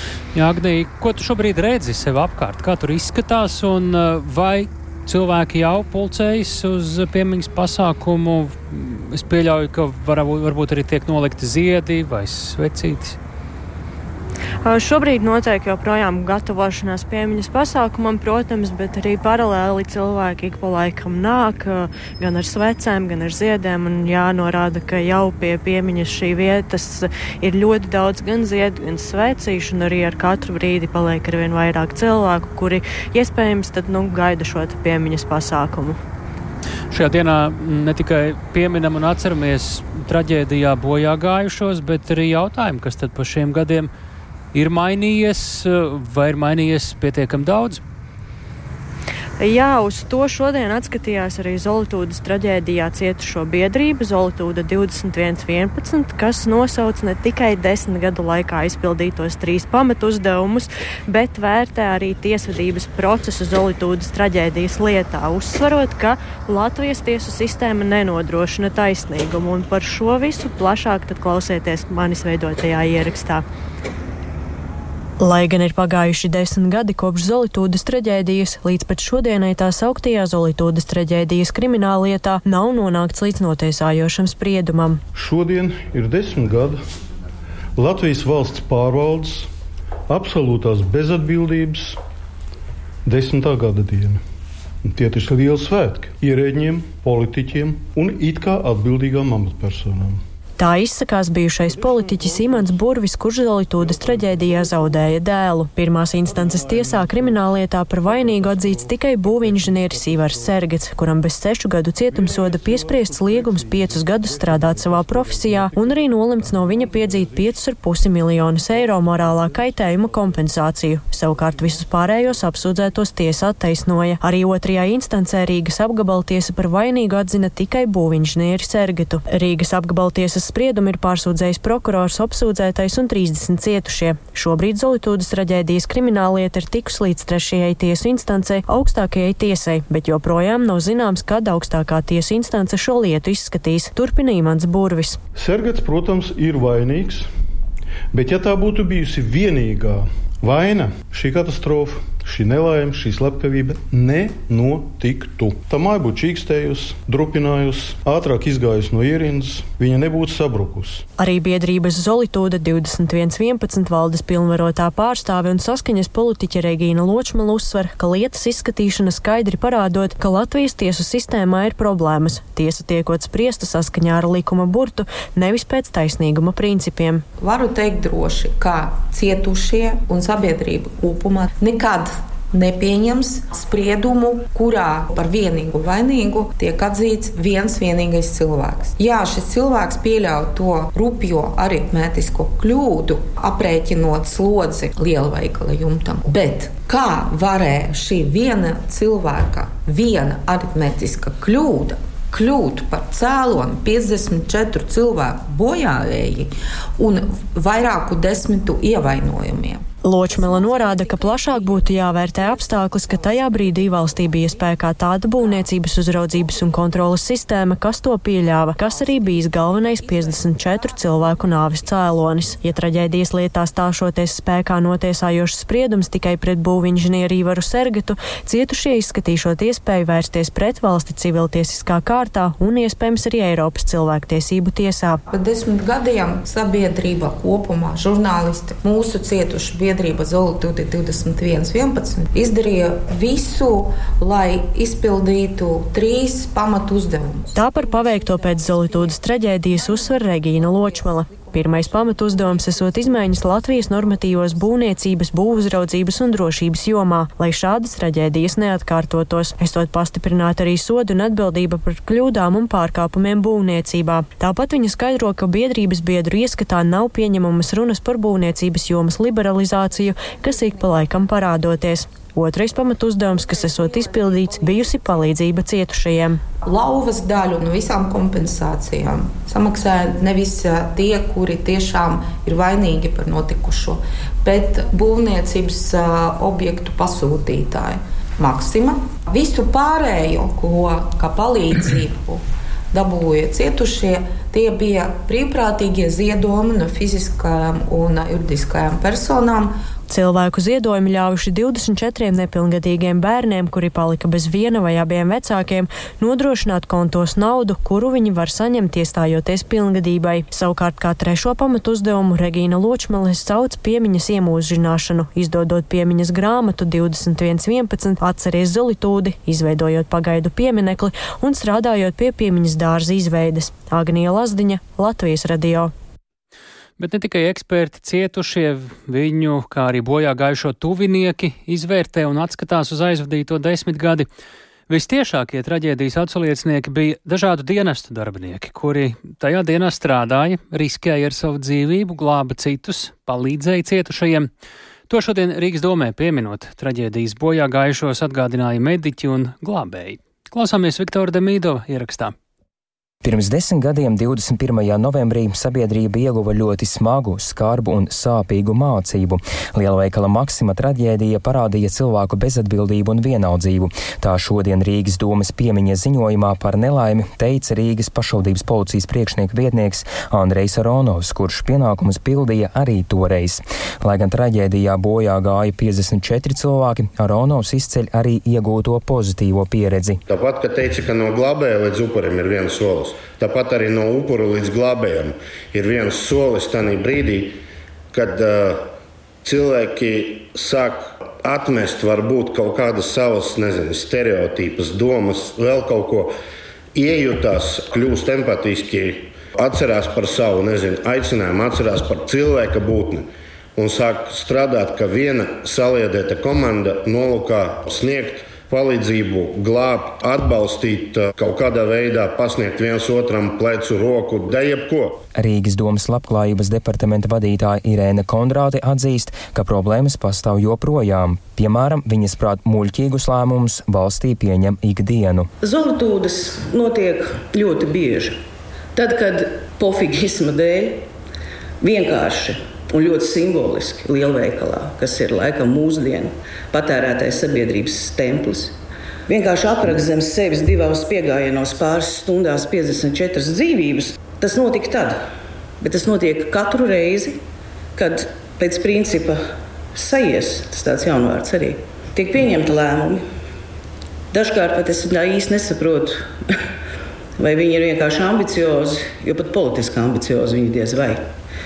Jā, Agnī, ko tu šobrīd redzi sev apkārt? Kā tur izskatās un uh, vai cilvēki jau pulcējas uz piemiņas pasākumu? Es pieļauju, ka varbūt, varbūt arī tiek nolikti ziedi vai svecītis. Šobrīd notiek joprojām gatavošanās piemiņas pasākumam, protams, bet arī paralēli cilvēki ik pa laikam nāk gan ar svecēm, gan ar ziediem. Jānorāda, ka jau pie piemiņas šī vietas ir ļoti daudz gan ziedu, gan svecīšu, un arī ar katru brīdi paliek ar vien vairāk cilvēku, kuri iespējams tad nu, gaida šo piemiņas pasākumu. Šajā dienā ne tikai pieminam un atceramies traģēdijā bojā gājušos, bet arī jautājumu, kas tad pa šiem gadiem ir ir mainījies vai ir mainījies pietiekami daudz? Jā, uz to šodien atskatījās arī Zolītūdas traģēdijā cietušo biedrība Zolītūda 2111, kas nosauc ne tikai desmit gadu laikā izpildītos trīs pamatu uzdevumus, bet vērtē arī tiesvedības procesu Zolītūdas traģēdijas lietā, uzsvarot, ka Latvijas tiesu sistēma nenodrošina taisnīgumu, un par šo visu plašāk klausieties manis veidotajā ierakstā. Lai gan ir pagājuši desmit gadi kopš Zolītūdas traģēdijas, līdz pat šodienai tā sauktajā Zolītūdas traģēdijas krimināllietā nav nonākts līdz notiesājošam spriedumam. Šodien ir desmit gadi Latvijas valsts pārvaldes absolūtās bezatbildības desmitā gada diena. Tie taču ir lieli svētki ierēģiem, politiķiem un it kā atbildīgām amatpersonām. Tā izsakās bijušais politiķis Imants Burvis, kurš Zolitūdas traģēdijā zaudēja dēlu. Pirmās instances tiesā krimināllietā par vainīgu atzīts tikai būvinženieris Ivars Sergets, kuram bez sešu gadu cietumsoda piespriests liegums piecus gadus strādāt savā profesijā un arī nolemts no viņa piedzīt 5,5 miljonus eiro morālā kaitējuma kompensāciju. Savukārt visus pārējos apsūdzētos tiesa attaisnoja. Arī otrajā instancē Rīgas apgabaltiesa par vainīgu atzina tikai būvinženieri Sergetu. Rīgas apgabaltiesas spriedumu ir pārsūdzējis prokurors, apsūdzētais un 30 cietušie. Šobrīd Zolitūdas traģēdijas krimināllieta ir tikus līdz trešajai tiesu instancei, augstākajai tiesai, bet joprojām nav zināms, kad augstākā tiesa instance šo lietu izskatīs. Turpina Imants Burvis. Sergets, protams, ir vainīgs, bet ja tā būtu bijusi vienīgā vaina, šī katastrofa šī nelaime, šī slepkavība nenotiktu. Tā māja būtu čīkstējusi, drupinājusi, ātrāk izgājusi no ierindas, viņa nebūtu sabrukusi. Arī biedrības Zolitūda 2111 valdes pilnvarotā pārstāve un saskaņas politiķa Regīna Ločmala uzsver, ka lietas izskatīšana skaidri parādot, ka Latvijas tiesu sistēmā ir problēmas. Tiesa tiekot spriesta saskaņā ar likuma burtu, nevis pēc taisnīguma principiem. Varu teikt droši, ka cietušie un sabiedrība kopumā nekad nepieņems spriedumu, kurā par vienīgu vainīgu tiek atzīts viens vienīgais cilvēks. Jā, šis cilvēks pieļauj to rupjo aritmētisko kļūdu, aprēķinot slodzi lielveikala jumtam. Bet kā varēja šī viena cilvēka, viena aritmētiska kļūda kļūt par cēloni 54 cilvēku bojāvēji un vairāku desmitu ievainojumiem. Ločmela norāda, ka plašāk būtu jāvērtē apstākļus, ka tajā brīdī valstī bija spēkā tāda būvniecības uzraudzības un kontrolas sistēma, kas to pieļāva, kas arī bijis galvenais 54 cilvēku nāvis cēlonis. Ja traģēdijas lietā stāšoties spēkā notiesājošs spriedums tikai pret būvinženieru Īvaru Sergetu, cietušie izskatīšot iespēju vērsties pret valsti civiltiesiskā kārtā un iespējams arī Eiropas cilvēktiesību tiesā. Pēc desmit gadiem sabiedrība kopumā, žurnālisti, mūsu cietuši biedri biedrība Zolītūda 2111 izdarīja visu, lai izpildītu trīs pamatu uzdevumus. Tā par paveikto pēc Zolītūdas traģēdijas uzsver Regīna Ločmala. Pirmais pamatu uzdevums esot izmaiņas Latvijas normatīvos būvniecības, būvuzraudzības un drošības jomā, lai šādas traģēdijas neatkārtotos, esot pastiprināt arī sodu un atbildība par kļūdām un pārkāpumiem būvniecībā. Tāpat viņa skaidro, ka biedrības biedru ieskatā nav pieņemamas runas par būvniecības jomas liberalizāciju, kas ik pa laikam parādoties. Otrais pamatu uzdevums, kas esot izpildīts, bijusi palīdzība cietušajiem. Lauvas daļu no visām kompensācijām samaksāja nevis tie, kuri tiešām ir vainīgi par notikušo, bet būvniecības objektu pasūtītāji. Maksima. Visu pārējo, ko kā palīdzību dabūja cietušie, tie bija brīvprātīgie ziedojumi no fiziskajām un juridiskajām personām. Cilvēku ziedojumi ļāvuši 24 nepilngadīgiem bērniem, kuri palika bez viena vai abiem vecākiem, nodrošināt kontos naudu, kuru viņi var saņemt iestājoties pilngadībai. Savukārt kā trešo pamatu uzdevumu Regīna Ločmales sauc piemiņas iemūžināšanu, izdodot piemiņas grāmatu 2111 atceries Zolitūdi, izveidojot pagaidu pieminekli un strādājot pie piemiņas dārza izveides. Agnija Lazdiņa, Latvijas radio. Bet ne tikai eksperti cietušie, viņu, kā arī bojā gājušo tuvinieki, izvērtē un atskatās uz aizvadīto desmitgadi. Vistiešākie traģēdijas atsauliecinieki bija dažādu dienestu darbinieki, kuri tajā dienā strādāja, riskēja ar savu dzīvību, glāba citus, palīdzēja cietušajiem. To šodien Rīgas domē pieminot traģēdijas bojā gājušos atgādināja mediķi un glābēji. Klausāmies Viktora Demīdova ierakstā. Pirms desmit gadiem, 21. novembrī, sabiedrība ieguva ļoti smagu, skarbu un sāpīgu mācību. Lielveikala Maksima traģēdija parādīja cilvēku bezatbildību un vienaldzību. Tā šodien Rīgas domas piemiņas ziņojumā par nelaimi teica Rīgas pašvaldības policijas priekšnieka vietnieks Andrejs Aronovs, kurš pienākumus pildīja arī toreiz. Lai gan traģēdijā bojā gāja 54 cilvēki, Aronovs izceļ arī iegūto pozitīvo pieredzi. Tāpat, ka teica, ka no glābēja līdz upurim ir viens solis. Tāpat arī no upura līdz glābējam ir viens solis tajā brīdī, kad uh, cilvēki sāk atmest varbūt kaut kādas savas, nezinu, stereotīpas, domas, vēl kaut ko iejutās, kļūst empātiski atcerās par savu nezinu, aicinājumu, atcerās par cilvēka būtni un sāk strādāt, ka viena saliedēta komanda nolūkā sniegt palīdzību, glābt, atbalstīt, kaut kādā veidā pasniegt viens otram plecu roku, da jebko. Rīgas domas labklājības departamenta vadītāja Irēna Kondrāte atzīst, ka problēmas pastāv joprojām. Piemēram, viņas prāt muļķīgus lēmumus valstī pieņem ikdienu. Zolotūdas notiek ļoti bieži. Tad, kad pofigisma dēļ vienkārši un ļoti simboliski lielveikalā, kas ir laikam mūsdienu patērētais sabiedrības templis. Vienkārši aprakst zem sevis divos piegājienos pāris stundās 54 dzīvības. Tas notika tad, bet tas notiek katru reizi, kad pēc principa sajies, tas tāds jaunvārds arī, tiek pieņemta lēmumi. Dažkārt pat es īsti nesaprotu, vai viņi ir vienkārši ambiciozi, jo pat politiski ambiciozi viņi diez vai